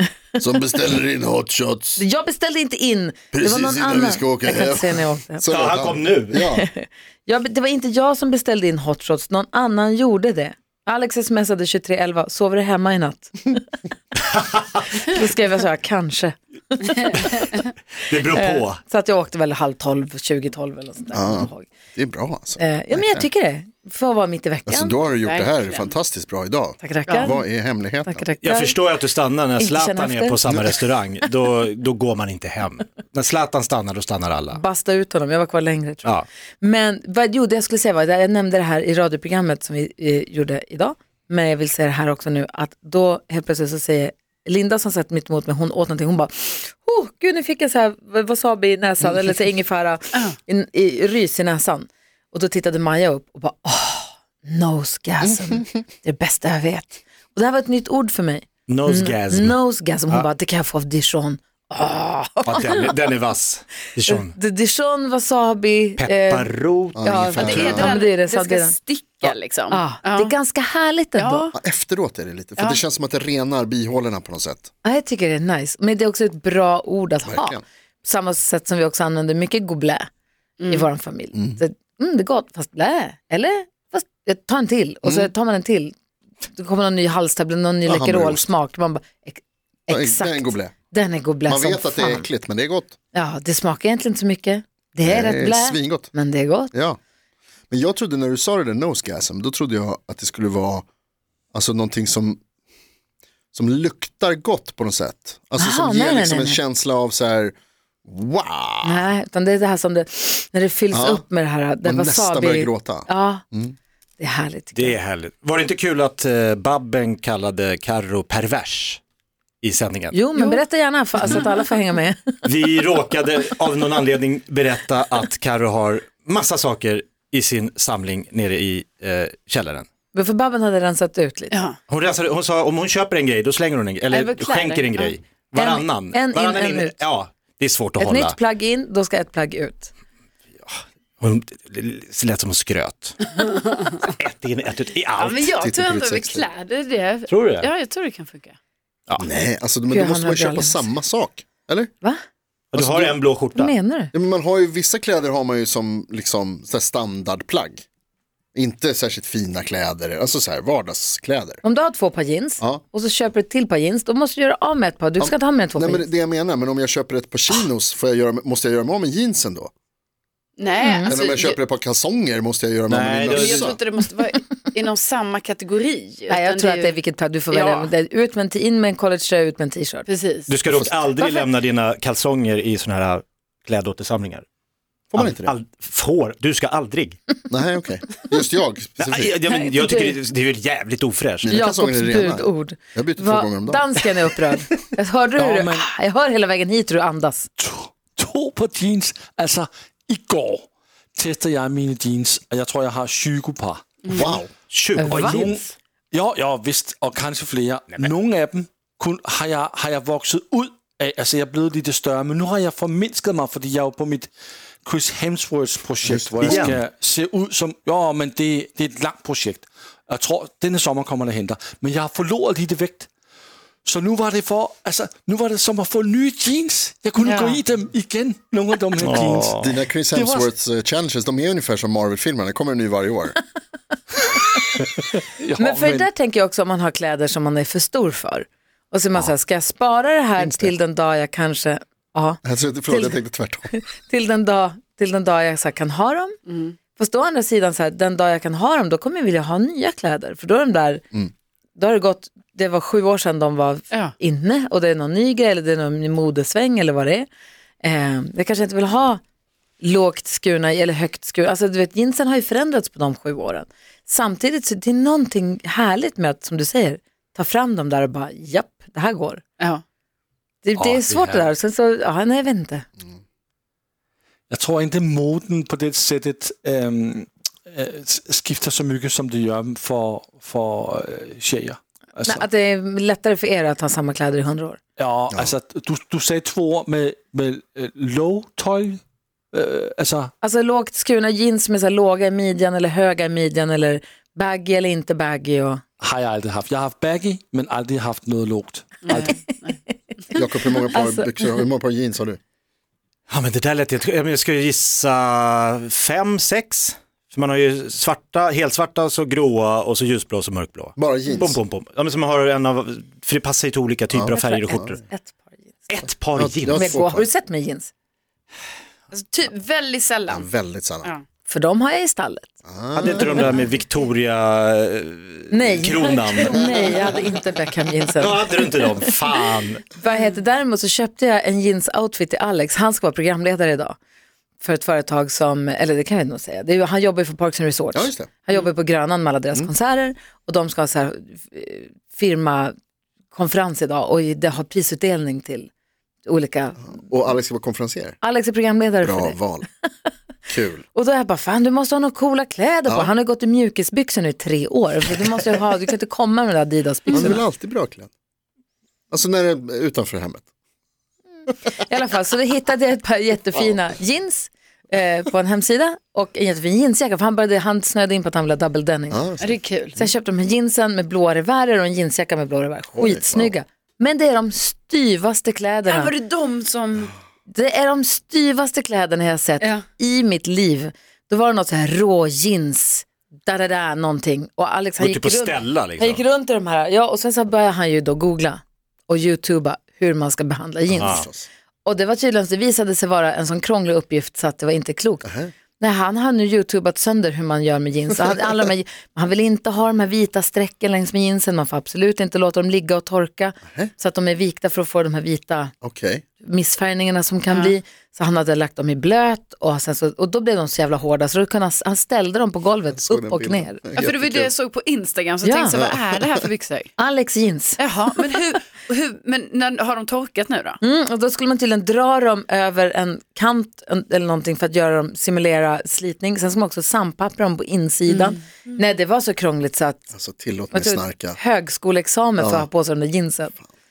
som beställer in hot shots. Jag beställde inte in. det Precis var någon innan annan. vi ska åka jag kan hem. inte säga när jag åkte. Så Ja, han lät kom nu. Ja. Jag, det var inte jag som beställde in hot shots, någon annan gjorde det. Alex smsade 2311, sover du hemma i natt? Då skrev jag så här, kanske. Det beror på. Så att jag åkte väl halv tolv, tjugo tolv eller något sånt där. jag kommer ihåg. Det är bra alltså. Eh, ja, men jag tycker det. Får vara mitt i veckan. Alltså då har du gjort det här Verkligen. fantastiskt bra idag. Tack, tackar. Vad är hemligheten? Tackar, tackar. Jag förstår att du stannar när Inte känna Zlatan efter. är på samma restaurang. Då, då går man inte hem. När Zlatan stannar, då stannar alla. Basta ut honom, jag var kvar längre tror jag. Ja. Men vad, jo, det jag skulle säga var, jag nämnde det här i radioprogrammet som vi eh, gjorde idag, men jag vill säga det här också nu, att då helt plötsligt så säger Linda som satt mitt emot mig, hon åt någonting, hon bara, oh, gud nu fick jag så här wasabi i näsan, eller så här ingefära, i, i, rys i näsan. Och då tittade Maja upp och bara, åh, nosegasm, det är det bästa jag vet. Och det här var ett nytt ord för mig, Mm, Nosegasm. nosegasm, hon bara, det kan jag få av Dijon. Ja, den, den är vass. Dijon. D- Dijon, wasabi, eh, Pepparrot. ja, ungefär. Det, är Ja, men där, det är det, det så det är ska det. sticka liksom. Ja, Ja. Det är ganska härligt ändå. Ja. Ja, efteråt är det lite, för det känns som att det renar bihålorna på något sätt. Ja, jag tycker det är nice. Men det är också ett bra ord att ha. Verkligen. På samma sätt som vi också använder mycket god blä i vår Mm. mm, familj. Så, mm, det är gott, fast blä. Eller? Fast jag tar en till. Och så tar man en till. det kommer någon ny halstablett, någon ny Ja, Läkerol-smak. Man bara, ex- Ja, exakt. Den går blä. Den är god blä Man som vet att det är fan. äckligt men det är gott. Ja, det smakar egentligen inte så mycket. Det är Det rätt är blä, svingott. men det är gott. Ja. Men jag trodde när du sa det där nosegasm, då trodde jag att det skulle vara alltså någonting som, som luktar gott på något sätt. Alltså Aha, som nej, ger nej, liksom nej, en nej. känsla av så här, wow, Nej, utan det är det här som det, när det fylls Ja. upp med det här, det man nästan börjar wasabi. gråta. Ja, det är härligt. tycker Det är härligt. Var det inte kul att eh, Babben kallade Karro pervers i sändningen? jag. Jo, men berätta gärna för, så att alla får hänga med. Vi råkade av någon anledning berätta att Karro har massa saker i sin samling nere i eh, källaren. Men För Babben hade rensat ut lite. Ja. Hon, rensade, hon sa om hon köper en grej då slänger hon en grej, eller Även kläder, skänker en ja. grej. Varannan. En- en in, Varannan en ut. Ja, det är svårt att Ett hålla. nytt plagg in, då ska ett plagg ut. Hon det lät som hon skröt. ett in, ett ut, i Ja, allt. men jag Titta tror på ändå ditt med sexliv. kläder, det... Tror du det? Ja, jag tror det kan funka. Nej, alltså men Gud, då han måste har man köpa brallans. samma sak, eller? Va? Du har en blå skjorta. Vad menar du? Ja, men man har ju, vissa kläder har man ju som liksom, så här standardplagg. Inte särskilt fina kläder, alltså så här vardagskläder. Om du har två par jeans Ja. och så köper du ett till par jeans, då måste du göra av med ett par. Du ska inte ha med två Nej, par men det- jeans. det jag menar, men om jag köper ett par chinos, får jag göra, måste jag göra mig av med jeansen då? Mm. Nej, alltså, Eller om jag köper ett par kalsonger måste jag göra mig av med Nej, min det- jag, jag tror mössa. inte det måste vara inom samma kategori. Nej, jag utan tror att ju- det är vilket plagg du får Ja. välja. Det är Ut med en, in med en collegetröja, ut med en t-shirt. Precis. Du ska dock aldrig Varför? lämna dina kalsonger i sådana här klädåtersamlingar. Får man inte det? Ald- får, du ska aldrig. Nej, okej. Just jag Nej, specifikt. jag, jag, men, jag tycker det, det är ju jävligt ofräscht. Mina kalsonger Jakobs är rena. budord. Jag byter två Va- gånger om dagen. Dansken är upprörd. Jag hörde hur Ja, du, men- ah, jag hör hela vägen hit hur du andas. to par jeans. Altså, i går testede jeg mine jeans, og jeg tror, jeg har 20 par. Mm. Wow. Tjugo Va? jeans. Jo, jo, vist, og kanskje flere. Nogle af dem kun har, jeg, har jeg vokset ud af. Altså, jeg er blevet lidt større, men nu har jeg formindsket mig, fordi jeg er jo på mit Chris Hemsworth-projekt, hvor jeg igen. skal se ud som... Jo, men det, det er et langt projekt. Jeg tror, denne sommer kommer der henter. Men jeg har forloret lidt vægt. Så nu var det for, altså, nu var det som at få nye jeans. Jeg kunne Ja. ja. gå i dem igen, nogle af de her jeans. Dina Chris Det var- Hemsworth-challenges, de är ungefär som Marvel-filmerna, det kommer en ny varje år. Ja, Men för det där tänker jag också om man har kläder som man är för stor för. Och så är man så här, ska jag spara det här till den dag jag kanske, ja, Alltså, förlåt, jag tänkte tvärtom. till den dag, till den dag jag så här kan ha dem. Fast å andra sidan, så här, den dag jag kan ha dem, då kommer jag vilja ha nya kläder. För då är de där, Mm. då har det gått, det var sju år sedan de var Ja. inne och det är någon ny grej eller det är någon ny modesväng eller vad det är. Eh, jag kanske inte vill ha lågt skurna eller högt skurna. Alltså du vet, jeansen har ju förändrats på de sju åren. Samtidigt så det är någonting härligt med att, som du säger, ta fram dem där och bara, japp, det här går. Ja. Det, det är det är svårt det där. Sen så, ja, nej, jag vet inte. Jeg tror ikke, moden på det sættet øhm, øh, s- skifter så mycket som det gør for, for øh, tjejer. Altså, Nej, att det är lättare för er att ha samma kläder i hundra år. ja, altså, du, du sagde to ord med, med øh, low-tøj. Øh, altså, Alltså lågt skurna jeans med så här låga i midjan eller höga i midjan eller baggy eller inte baggy. Och... har jeg aldrig haft. Jeg har haft baggy, men aldrig haft noget lågt. Jakob, hur många par Alltså- byxor, hur många par jeans har du? Ja men det där lät helt, jag, men jag skulle gissa fem, sex. För man har ju svarta, helsvarta, så gråa och så ljusblå och så mörkblå. Bara jeans? Pom, pom, pom. Ja men som har en av, för det passar ju till olika typer av färger och Ett- skjortor. Ett par jeans. Ett par Ja, jeans. ja. Men två gå, par. har du sett mig i jeans? Alltså, typ väldigt Ja, sällan. väldigt sällan. Ja. För de har jag i stallet. Hade inte de där med eh, Victoria-kronan? Nej, nej jag hade inte Beckham jeansen. Ja, hade du inte dem? Fan. Vad heter Mm. däremot så köpte jag en jeansoutfit till Alex. Han ska vara programledare idag. För ett företag som, eller det kan jag nog säga, det är, ju- han jobbar ju för Parks and Resorts. Ja, just det. Mm. Han jobbar ju på Grönan med alla deras konserter och de ska ha så här, eh, firmakonferens idag och det har prisutdelning till olika. Och Alex ska vara konferenser. Alex är programledare för Bra det. val. Kul. Och då är jag bara, fan du måste ha några coola kläder på. Han har gått i mjukisbyxor nu i tre år. För du, måste ju ha, du kan inte komma med de där Man är väl Adidas-byxorna. alltid bra klädd? Alltså när det är utanför hemmet. I alla fall, så då hittade jag ett par jättefina jeans eh, på en hemsida och en jättefin jeansjacka. För han, började, han snöade in på att han ville ha double denim. Ja, Ja, så- det är kul. Så jag köpte de här jeansen med blåa revärer och en jeansjacka med blå revär. Skitsnygga. Men det är de styvaste kläderna. Ja, var det de som... Det är de styvaste kläderna jag har sett Ja. i mitt liv. Då var det något så här rå jeans da da da någonting. Och Alex han Gå gick, till på runt, Stella liksom. han gick runt i de här, ja och sen så började han ju då googla och youtuba hur man ska behandla jeans. Ah. Och det var tydligen, det visade sig vara en sån krånglig uppgift så att det var inte klokt. Nej, han har nu youtubat sönder hur man gör med jeans. Han, alla de här, han vill inte ha de här vita strecken längs med jeansen, man får absolut inte låta dem ligga och torka så att de är vikta för att få de här vita Okej. missfärgningarna som kan bli. Så han hade lagt dem i blöt och, sen så, och då blev de så jävla hårda så då kunde han, han ställde dem på golvet såg upp den och bilden. ner. Ja, för det var ju det Jättekul. jag såg på Instagram, så Ja. jag tänkte så, här, vad är det här för byxor? Alex jeans. Jaha, men, hur, hur, men när, har de torkat nu då? Mm, och då skulle man tydligen dra dem över en kant en- eller någonting för att göra dem, simulera slitning. Sen ska man också sandpappra dem på insidan. Nej, det var så krångligt så att Alltså tillåt mig jag tror, snarka. högskoleexamen för Ja. att ha på sig de där jeansen.